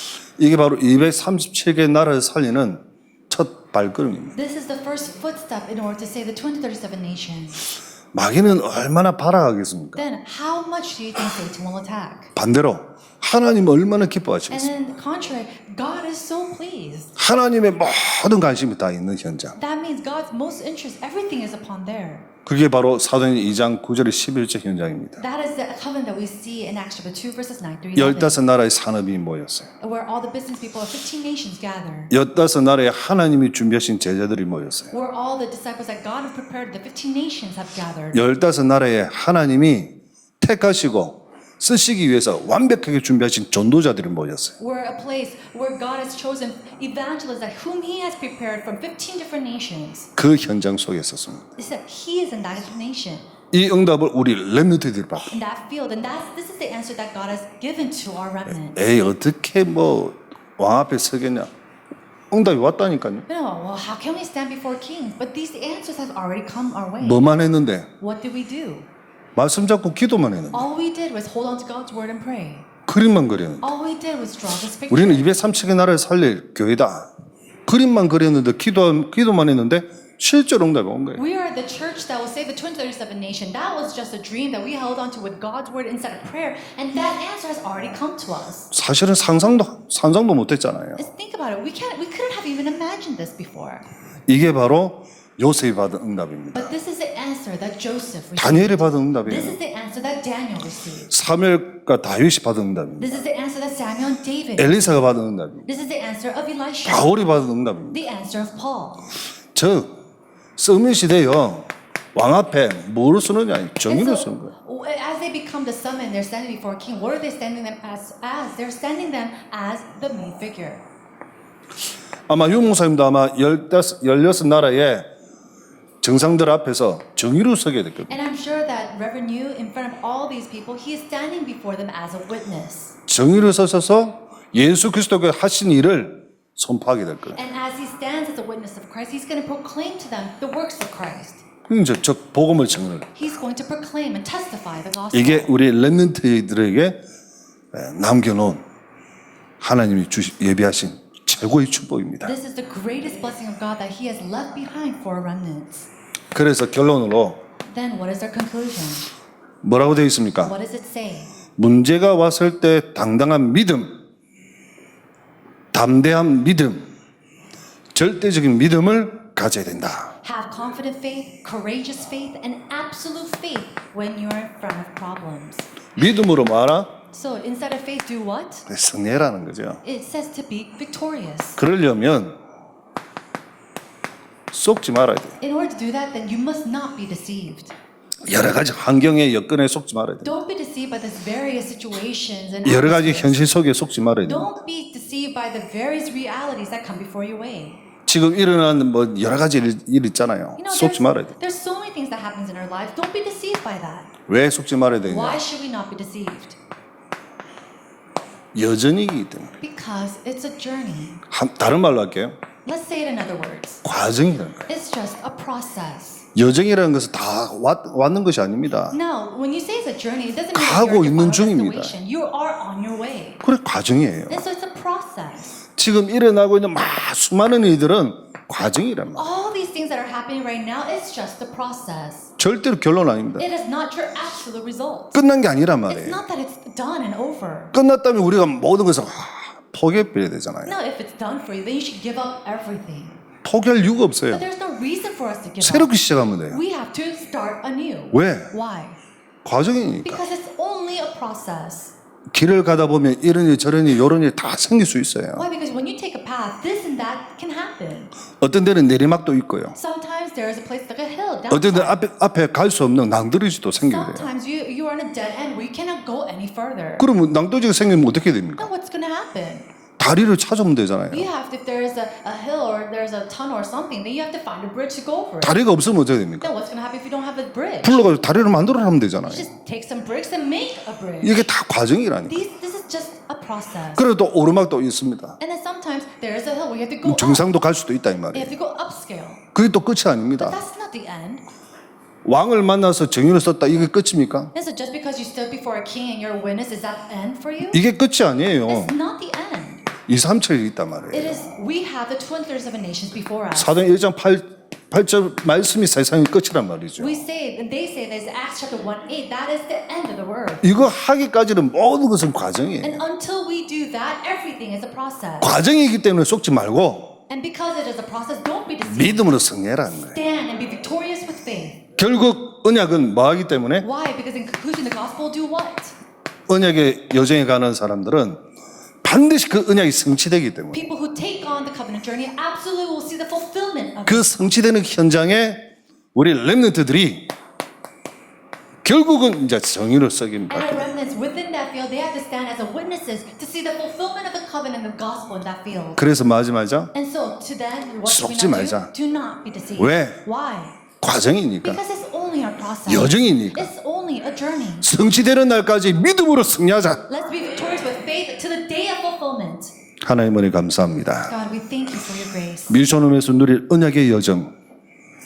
이게 바로 237개 나라를 살리는 첫 발걸음입니다. This is the first footstep in order to save the 237 nations. 마귀는 얼마나 발악하겠습니까? Then how much do you think Satan will attack? 반대로 하나님 얼마나 And 기뻐하시겠습니까? then the contrary, God is so pleased. 하나님의 모든 관심이 다 있는 현장. That means God's most interest, everything is upon there. 그게 바로 사도행 2장 9절의 11절 현장입니다. That is the covenant that we see in Acts chapter 2, verses 9 through 11, 15 나라의 산업이 모였어요. where all the business people of 15 nations gather. 15 나라의 하나님이 준비하신 제자들이 모였어요. Where all the disciples that God has prepared, the 15 nations have gathered. 15 나라의 하나님이 택하시고 쓰시기 위해서 완벽하게 준비하신 전도자들이 모였어요. We're a place where God has chosen evangelists that whom He has prepared from 15 different nations. 그 현장 속에 있었습니다. It said He is in that nation, 이 응답을 우리 렘넌트들이 받고 in that field, and that's this is the answer that God has given to our remnant. 에이 어떻게 뭐 왕 앞에 서겠냐? 응답이 왔다니까요. Know, well, how can we stand before kings? But these answers have already come our way. 뭐만 했는데 What did we do? 말씀 잡고 기도만 했는데 All we did was hold on to God's word and pray. 그림만 그렸는데 All we did was draw this picture. 우리는 237개 나라를 살릴 교회다. 그림만 그렸는데 기도 기도만 했는데 실제로 응답이 온 거예요. We are the church that will save the 237 nation. That was just a dream that we held on to with God's word instead of prayer, and that answer has already come to us. 사실은 상상도 상상도 못 했잖아요. Let's think about it. We can't. We couldn't have even imagined this before. 이게 바로 요셉이 받은 응답입니다. But this is the answer that Joseph received. 다니엘이 받은 This 응답이에요. is the answer that Daniel received. 사무엘과 다윗이 받은 응답입니다. This is the answer that Samuel and David. 엘리사가 받은 응답입니다. This is the answer of Elisha. 바울이 받은 응답입니다. The answer of Paul. 즉 서밋 시대요 왕 앞에 뭐로 쓰느냐 And so, 쓰는 거예요. as they become the summit, they're standing before a king. What are they standing them as? As they're standing them as the main figure. 아마 유 목사님도 아마 열다섯, 열여섯 나라의 정상들 앞에서 정의로 서게 될 겁니다. And I'm sure that Reverend Yu, in front of all these people, he is standing before them as a witness. 정의로 서셔서 예수 그리스도가 하신 일을 선포하게 될 거예요. And as he stands as a witness of Christ, he's going to proclaim to them the works of Christ. 이제 저 복음을 전하는 거예요. He's going to proclaim and testify the gospel. 이게 우리 렘넌트들에게 남겨놓은 하나님이 주시, 예비하신 최고의 축복입니다. This is the greatest blessing of God that he has left behind for remnants. 그래서 결론으로 Then what is our conclusion? 뭐라고 되어 있습니까? What does it say? 문제가 왔을 때 당당한 믿음, 담대한 믿음, 절대적인 믿음을 가져야 된다. Have confident faith, courageous faith, and absolute faith when you're in front of problems. 믿음으로 말아 So inside of faith, do what? 승리라는 거죠. It says to be victorious. 그러려면 속지 말아야 돼요. In order to do that, then you must not be deceived. 여러 가지 환경의 여건에 속지 말아야 돼요. Don't be deceived by these various situations and 여러 가지. 현실 속에 속지 말아야 돼요. Don't be deceived by the various realities that come before your way. 지금 일어나는 뭐 여러 가지 일, 일 있잖아요. You know, 속지 말아야 돼요. there's, so many things that happens in our lives. Don't be deceived by that. 왜 속지 말아야 되냐? Why should we not be deceived? 여전이기 때문에. Because it's a journey. 한, 다른 말로 할게요. Let's say it in other words. 과정이라는 거예요. It's just a process. 여정이라는 것은 다 왔, 왔는 것이 아닙니다. Now, when you say it's a journey, it doesn't mean 가고 that you're 있는 at final 중입니다. destination. You are on your way. 그래 과정이에요. And so it's a process. 지금 일어나고 있는 막 수많은 일들은 과정이란 말이에요. All these things that are happening right now, it's just a process. 절대로 결론 아닙니다. It is not your absolute result. 끝난 게 아니란 It's 말이에요. not that it's done and over. 끝났다면 우리가 모든 것을 포기해버려야 되잖아요. No, if it's done for you, then you should give up everything. 포기할 이유가 없어요. But there's no reason for us to give up. 새롭게 시작하면 돼요. We have to start anew. 왜? Why? 과정이니까. Because it's only a process. 길을 가다 보면 이러니 저러니 요러니 다 생길 수 있어요. Why? Because when you take a path, this and that can happen. 어떤 데는 내리막도 있고요. Sometimes there is a place like a hill, 어떤 데는. 앞에, 앞에 갈 수 없는 낭떠러지도 생기게 돼요. Sometimes you, you are in a dead end where you cannot go any further. 그러면 낭떠러지가 생기면 어떻게 됩니까? Then what's going to happen? 다리를 찾으면 되잖아요. You have, if there is a, a hill or there's a tunnel or something, then you have to find a bridge to go over it. 다리가 없으면 어떻게 됩니까? Then what's going to happen if you don't have a bridge? 불러가지고 다리를 만들어 하면 되잖아요. Just take some bricks and make a bridge. 이게 다 과정이라니까. These, this is just a process. 또 오르막도 있습니다. And then sometimes there is a hill where you have to go up. 정상도 갈 수도 있다 이 You 말이에요. have to go upscale. 그게 또 끝이 아닙니다. That's not the end. 왕을 만나서 정의를 썼다 이게 끝입니까? And so just because you stood before a king and you're a witness, is that the end for you? 이게 끝이 아니에요. It's not the end. 이 삼철이 있단 It 말이에요. is, we have the twin thirds of a nations before us. 사도행 1장 8, 8절 말씀이 세상의 끝이란 말이죠. We say, and they say that Acts chapter 1 8, that is the end of the word. 이거 하기까지는 모든 것은 과정이에요. And until we do that, everything is a process. 과정이기 때문에 속지 말고 And because it is a process, don't be deceived. 믿음으로 승리하라는 거예요. Stand and be victorious with faith. 결국 언약은 뭐 하기 때문에 Why? Because in conclusion, the gospel do what? 언약의 여정에 가는 사람들은 반드시 그 언약이 성취되기 때문에 People who take on the covenant journey absolutely will see the fulfillment of it. 그 성취되는 현장에 우리 렘넌트들이 결국은 이제 정의를 쓰긴 And our 받게 돼요. remnants within that field, they have to stand as a witnesses to see the fulfillment of the covenant and the gospel in that field. 그래서 뭐 하지 말자. And so to them, what should we 속지 말자. do? Do not be deceived. 왜? Why? 과정이니까. Because it's only a process. 여정이니까. It's only a journey. 성취되는 날까지 믿음으로 승리하자. Let's be victorious with faith to the day of fulfillment. 하나님 은혜 감사합니다. God, we thank you for your grace. 미션홈에서 누릴 언약의 여정.